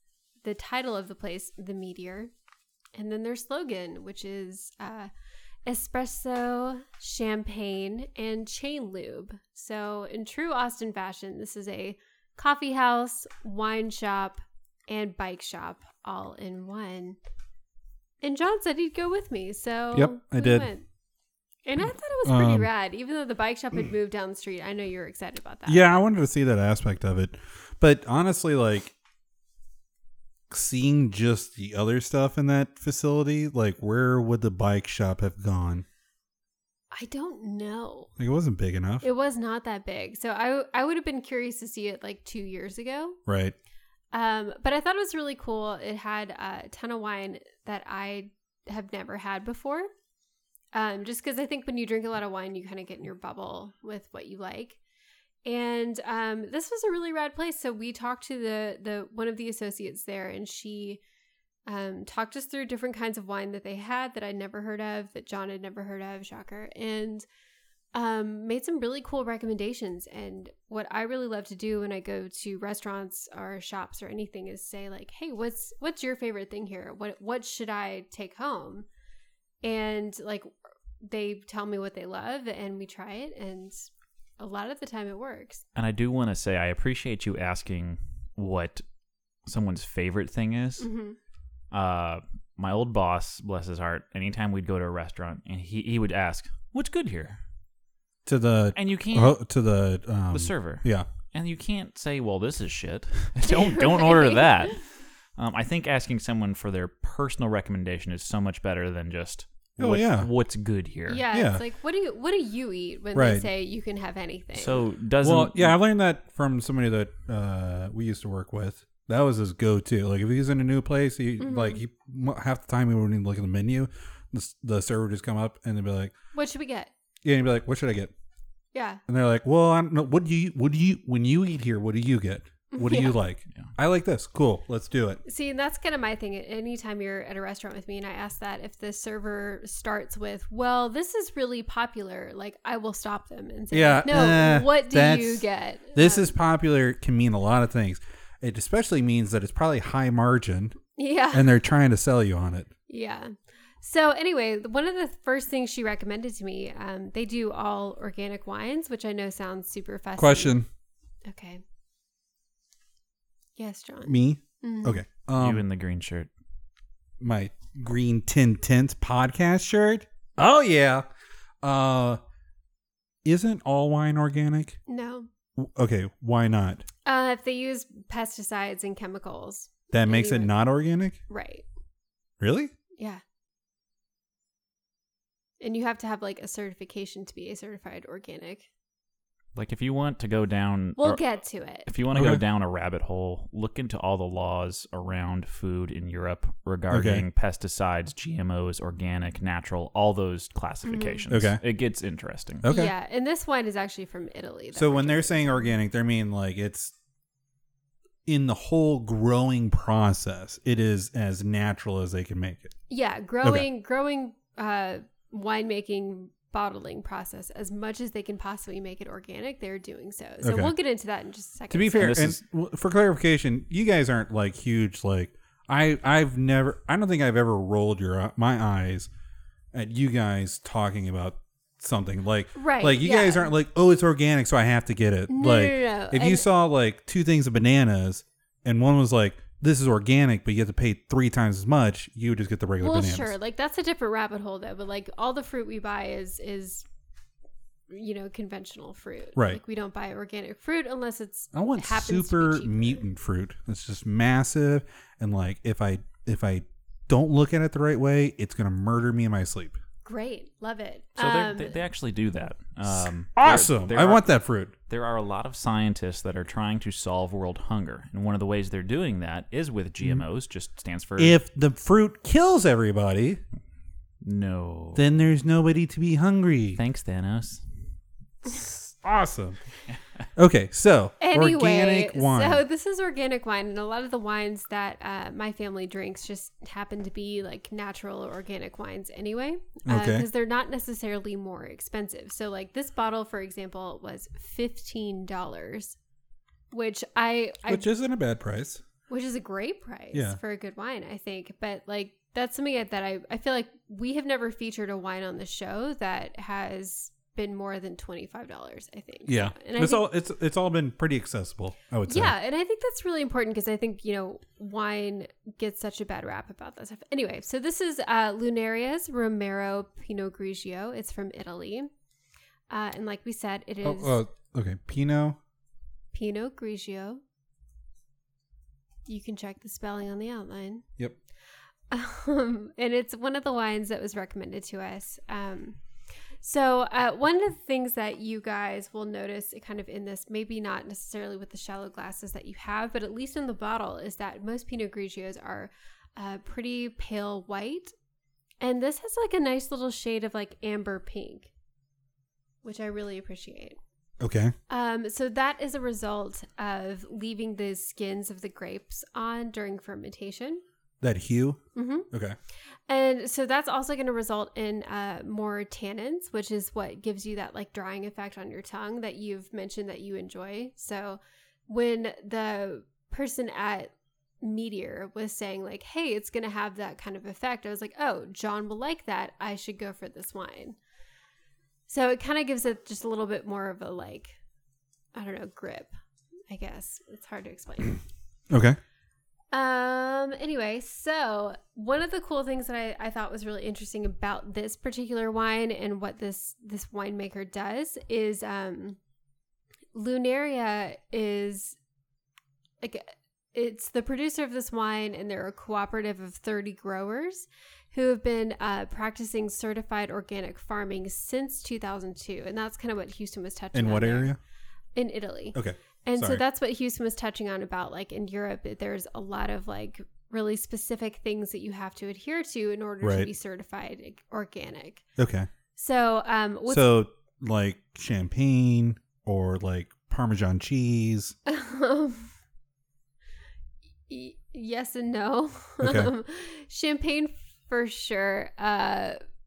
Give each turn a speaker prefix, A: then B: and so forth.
A: the title of the place, The Meteor, and then their slogan, which is uh, espresso, champagne, and chain lube. So, in true Austin fashion, this is a coffee house, wine shop, and bike shop all in one. And John said he'd go with me. So,
B: Yep, I
A: we
B: did.
A: went. And I thought it was pretty
B: Um,
A: rad, even though the bike shop had moved down the street. I know you were excited about that.
B: Yeah, I wanted to see that aspect of it. But honestly, like seeing just the other stuff in that facility, like where would the bike shop have gone?
A: I don't know.
B: Like it wasn't big enough.
A: It was not that big. So I I would have been curious to see it like 2 years ago.
B: right.
A: Um but I thought it was really cool. It had uh, a ton of wine that I have never had before. Um just cuz I think when you drink a lot of wine you kind of get in your bubble with what you like. And um this was a really rad place. So we talked to the the one of the associates there and she um, talked us through different kinds of wine that they had that I'd never heard of, that John had never heard of, shocker, and um, made some really cool recommendations. And what I really love to do when I go to restaurants or shops or anything is say like, "Hey, what's what's your favorite thing here? What what should I take home?" And like, they tell me what they love, and we try it, and a lot of the time it works.
C: And I do want to say I appreciate you asking what someone's favorite thing is.
A: Mhm.
C: Uh, my old boss, bless his heart, anytime we'd go to a restaurant and he, he would ask, "What's good here?"
B: To the
C: And you can't
B: ho to the um,
C: the server.
B: Yeah.
C: And you can't say, "Well, this is shit." don't don't order
A: Right.
C: that. Um, I think asking someone for their personal recommendation is so much better than just
B: Oh,
C: what-
B: yeah.
C: what's good here.
A: Yeah,
B: Yeah.
A: it's like what do you what do you eat when they
B: Right.
A: say you can have anything?
C: So doesn't
B: Well, yeah, I learned that from somebody that uh, we used to work with. That was his go-to. Like if he was in a new place, he like he mo- half the time he wouldn't even look at the menu. The, s- the server would just come up and they'd be like,
A: what should we get?
B: "Yeah," and he'd be like, "What should I get?"
A: Yeah.
B: And they're like, "Well, I don't know. What do you? What do you? When you eat here, what do you get? What do you like? I like this. Cool. Let's do it.
A: See, and that's kind of my thing. Anytime you're at a restaurant with me and I ask that, if the server starts with, well, this is really popular, like I will stop them and say,
B: Yeah,
A: no,
B: uh,
A: what do you
B: that's-
A: get? Uh,
B: This is popular. Can mean a lot of things. It especially means that it's probably high margin
A: Yeah.
B: and they're trying to sell you on it.
A: Yeah. So anyway, th- one of the first things she recommended to me, um, they do all organic wines, which I know sounds super fussy.
B: Question
A: Okay. Yes, John.
B: me.
A: Mhm.
B: Okay.
C: you
B: Um,
C: in the green shirt.
B: my green tin tint podcast shirt. Oh yeah. Uh, isn't all wine organic?
A: No.
B: W- Okay, why not?
A: Uh, if they use pesticides and chemicals,
B: That makes it
A: Anyway.
B: not organic.
A: right?
B: Really?
A: Yeah. And you have to have like a certification to be a certified organic.
C: Like if you want to go down,
A: We'll
C: or-
A: get to it.
C: if you want to
B: Okay.
C: go down a rabbit hole, look into all the laws around food in Europe regarding pesticides, GMOs, organic, natural, all those classifications.
B: Mm-hmm. Okay. Oh.
C: it gets interesting.
B: Okay.
A: Yeah, and this wine is actually from Italy. that
B: So
A: we're
B: when they're
A: drinking.
B: saying organic, they're mean like it's in the whole growing process. It is as natural as they can make it.
A: yeah, growing growing uh winemaking bottling process as much as they can possibly make it organic, they're doing so. So
B: Okay.
A: we'll get into that in just a second.
B: To be fair,
C: And
B: and
C: this is-
B: w- for clarification, you guys aren't like huge. Like I, I've never. I don't think I've ever rolled your uh, my eyes at you guys talking about something like
A: Right,
B: like you
A: yeah.
B: guys aren't like oh it's organic so i have to get it
A: No,
B: like
A: no, no, no.
B: if you
A: And-
B: saw like two things of bananas and one was like this is organic but you have to pay three times as much you would just get the regular
A: well,
B: bananas
A: sure, like that's a different rabbit hole though. But like all the fruit we buy is is you know conventional fruit.
B: Right. Oh.
A: Like we don't buy organic fruit unless it's
B: I want
A: happens to be
B: super
A: cheaper.
B: mutant fruit. It's just massive, and like if I if I don't look at it the right way, it's gonna murder me in my sleep.
A: Great, love it.
C: So
A: um,
C: they, they actually do that. Um, there-
B: Awesome!
C: there
B: I
C: are-
B: want that fruit.
C: There are a lot of scientists that are trying to solve world hunger, and one of the ways they're doing that is with
B: Mm-hmm.
C: GMOs. Just stands for
B: If the fruit kills everybody,
C: no.
B: then there's nobody to be hungry.
C: Thanks, Thanos.
B: Awesome. okay, so
A: Anyway,
B: organic wine.
A: so this is organic wine, and a lot of the wines that uh, my family drinks just happen to be like natural or organic wines anyway, because
B: Okay.
A: they're not necessarily more expensive. So, like this bottle, for example, was fifteen dollars, which I, I
B: which isn't a bad price.
A: which is a great price
B: Yeah.
A: for a good wine, I think. But like that's something that I, I feel like we have never featured a wine on the show that has been more than twenty five dollars. I think.
B: Yeah,
A: and I
B: it's
A: think-
B: all it's it's all been pretty accessible. I would say.
A: yeah, and I think that's really important because I think, you know, wine gets such a bad rap about that stuff. Anyway, so this is uh, Lunaria's Romero Pinot Grigio. It's from Italy. Uh, and like we said, it is
B: Oh, oh, okay. Pinot.
A: Pinot Grigio. You can check the spelling on the outline.
B: Yep.
A: Um, and it's one of the wines that was recommended to us. Um, so, uh, one of the things that you guys will notice kind of in this, maybe not necessarily with the shallow glasses that you have, but at least in the bottle, is that most Pinot Grigios are uh, pretty pale white. And this has like a nice little shade of like amber pink, which I really appreciate.
B: Okay.
A: Um, so that is a result of leaving the skins of the grapes on during fermentation.
B: That hue.
A: hmm
B: Okay.
A: And so that's also going to result in uh, more tannins, which is what gives you that like drying effect on your tongue that you've mentioned that you enjoy. So when the person at Meteor was saying like, "Hey, it's going to have that kind of effect," I was like, "Oh, John will like that. I should go for this wine." So it kind of gives it just a little bit more of a like, I don't know, grip. I guess it's hard to explain.
B: Okay.
A: Um. Anyway, so one of the cool things that I, I thought was really interesting about this particular wine and what this this winemaker does is um, Lunaria is like it's the producer of this wine, and they're a cooperative of thirty growers who have been uh, practicing certified organic farming since 2002, and that's kind of what Houston was touching.
B: In
A: on
B: what
A: there.
B: area?
A: In Italy.
B: Okay.
A: And so
B: Sorry.
A: that's what Houston was touching on about like in Europe, that there's a lot of like really specific things that you have to adhere to in order to
B: Right.
A: be certified organic.
B: Okay.
A: So, um, what's,
B: so like champagne or like parmesan cheese.
A: um, y- yes and no.
B: Okay.
A: Um, champagne for sure. Uh,